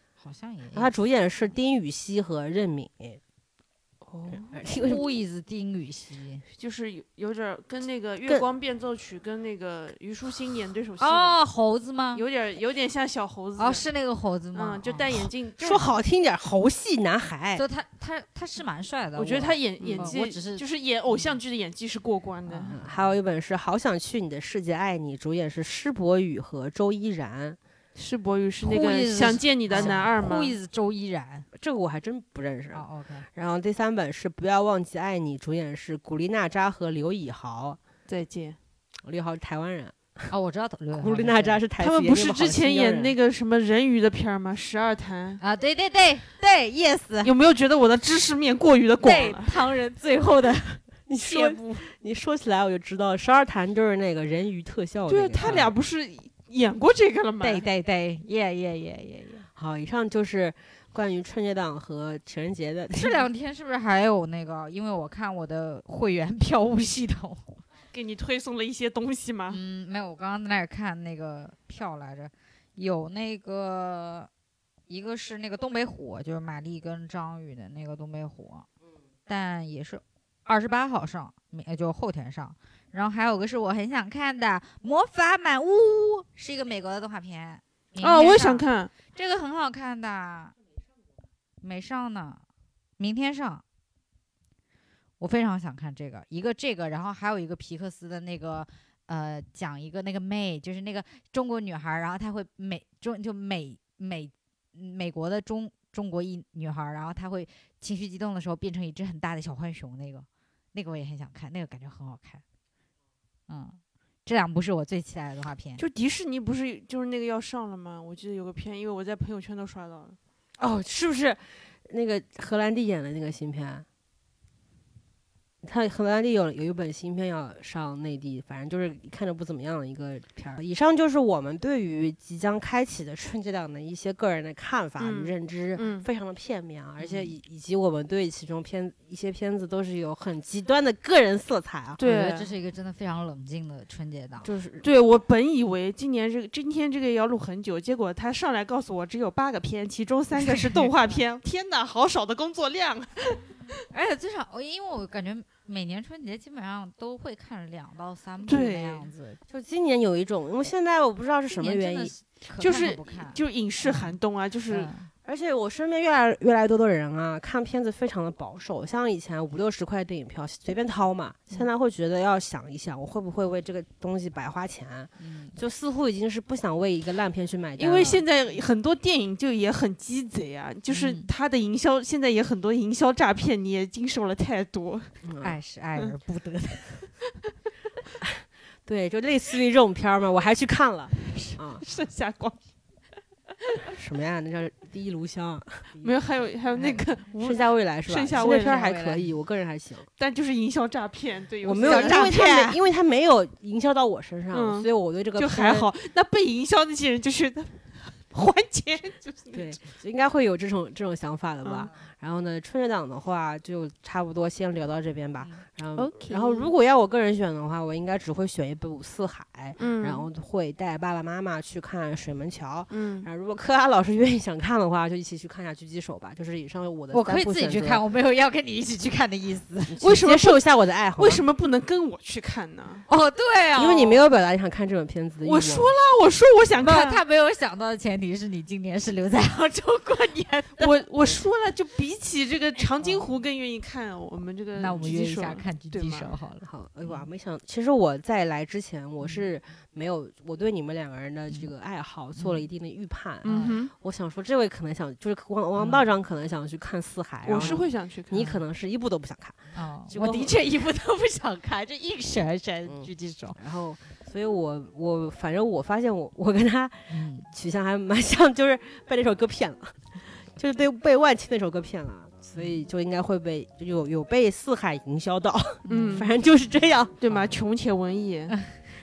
好像也。他主演是丁禹兮和任敏。哦， 因为 Who is 丁禹兮？就是有有点儿跟那个《月跟光变奏曲》跟那个虞书欣演对手戏 的，哦，猴子吗？有点儿有点像小猴子。哦，是那个猴子吗？哦嗯，就戴眼镜。就是说，好听点，猴系男孩。就他他他是蛮帅的，我觉得他演演嗯技我只是就是演偶像剧的演技是过关的。嗯嗯还有一本是《好想去你的世界爱你》，主演是施柏宇和周依然。世博宇是那 Who 个 is- 想见你的男二吗 Who？is 周依然？这个我还真不认识。哦，OK，然后第三本是《不要忘记爱你》，主演是古力娜扎和刘以豪。再见。刘以豪是台湾人，哦，我知道刘 古力娜扎是是台他们籍不那是个之好前新演人那个什么人鱼的片儿吗？十二潭。 啊，对对对对，yes，有没有觉得我的知识面过于的广对了？唐人最后的你谢说幕，你说起来我就知道，十二潭就是那个人鱼特效。对啊他俩。不是演过这个了吗？对对 对耶耶耶耶耶。好，以上就是关于春节档和情人节的 这两天是不是还有那个？因为我看我的会员票务系统，给你推送了一些东西吗？嗯，没有，我刚刚在那儿看那个票来着，有那个一个是那个东北虎，就是马丽跟张宇的那个东北虎，但也是二十八号上，明呃就是后天上。然后还有个是我很想看的《魔法满屋》，是一个美国的动画片。明哦，天我也上想，看。这个很好看的，没上呢，明天上。我非常想看这个，一个这个，然后还有一个皮克斯的那个，呃，讲一个那个妹，就是那个中国女孩儿，然后她会美中就美美嗯美国的中中国一女孩儿，然后她会情绪激动的时候变成一只很大的小浣熊，那个那个我也很想看，那个感觉很好看。嗯，这两部是我最期待的动画片。就迪士尼不是就是那个要上了吗？我记得有个片，因为我在朋友圈都刷到了。哦，是不是那个荷兰弟演的那个新片？他荷兰弟有有一本新片要上内地，反正就是看着不怎么样的一个片儿。以上就是我们对于即将开启的春节档的一些个人的看法与嗯认知，嗯非常的片面啊，而且嗯以以及我们对其中片一些片子都是有很极端的个人色彩啊，我觉对得这，是一个真的非常冷静的春节档。就是对我本以为今年这个今天这个也要录很久，结果他上来告诉我只有八个片，其中三个是动画片。 天哪，好少的工作量啊！而且最少，我因为我感觉每年春节基本上都会看两到三部对那样子。就今年有一种，因为现在我不知道是什么今原年真的因，是可看就是可不看就是影视寒冬啊，就是嗯而且我身边越来越来越多的人啊，看片子非常的保守，像以前五六十块电影票随便掏嘛，嗯现在会觉得要想一想，我会不会为这个东西白花钱，嗯，就似乎已经是不想为一个烂片去买单因了。为现在很多电影就也很鸡贼啊，就是嗯它的营销现在也很多营销诈骗，你也经受了太多。 嗯爱是爱而不得的。对，就类似于这种片儿嘛，我还去看了啊，剩下光什么呀？那叫第一炉香，没有，还有还有哎那个无盛夏未来是吧？盛夏其实未那片儿来还未来可以，我个人还行。但就是营销诈骗，对，我些没有，小因诈为他骗没，因为他没有营销到我身上，嗯所以我对这个就片还好。那被营销那些人就是 还钱，就是那对种，就应该会有这种这种想法的吧。嗯然后呢，春节档的话就差不多先聊到这边吧。然后 OK 然后如果要我个人选的话，我应该只会选一部《四海》嗯然后会带爸爸妈妈去看《水门桥》。嗯，然后如果柯拉老师愿意想看的话，就一起去看一下《狙击手》吧。就是以上我的我三可以部自己选去择嗯看，，我没有要跟你一起去看的意思。请为什么接受一下我的爱好吗？为什么不能跟我去看呢？哦，对啊，因为你没有表达你想看这种片子的欲望。我说了，我说我想不。看，他没有想到的前提是你今年是留在澳洲过年。我我说了，就比起这个长津湖更愿意看我们这个那我们狙约击一手下看狙对击吗手好了。好，哎哇，嗯没想，其实我在来之前，我嗯是没有我对你们两个人的这嗯个爱好做了一定的预判。嗯我想说，这位可能想就是王王嗯道长可能想去看四海，哼，然后我是会想去看。你可能是一部都不想看，哦，结我果的确一部都不想看，这硬选选嗯狙击手。然后所以我我反正我发现我我跟他嗯，取向还蛮 像，就是被那首歌骗了， 就是被被万青那首歌骗了。所以就应该会被就有有被四海营销到，嗯反正就是这样，对吗？穷且文艺，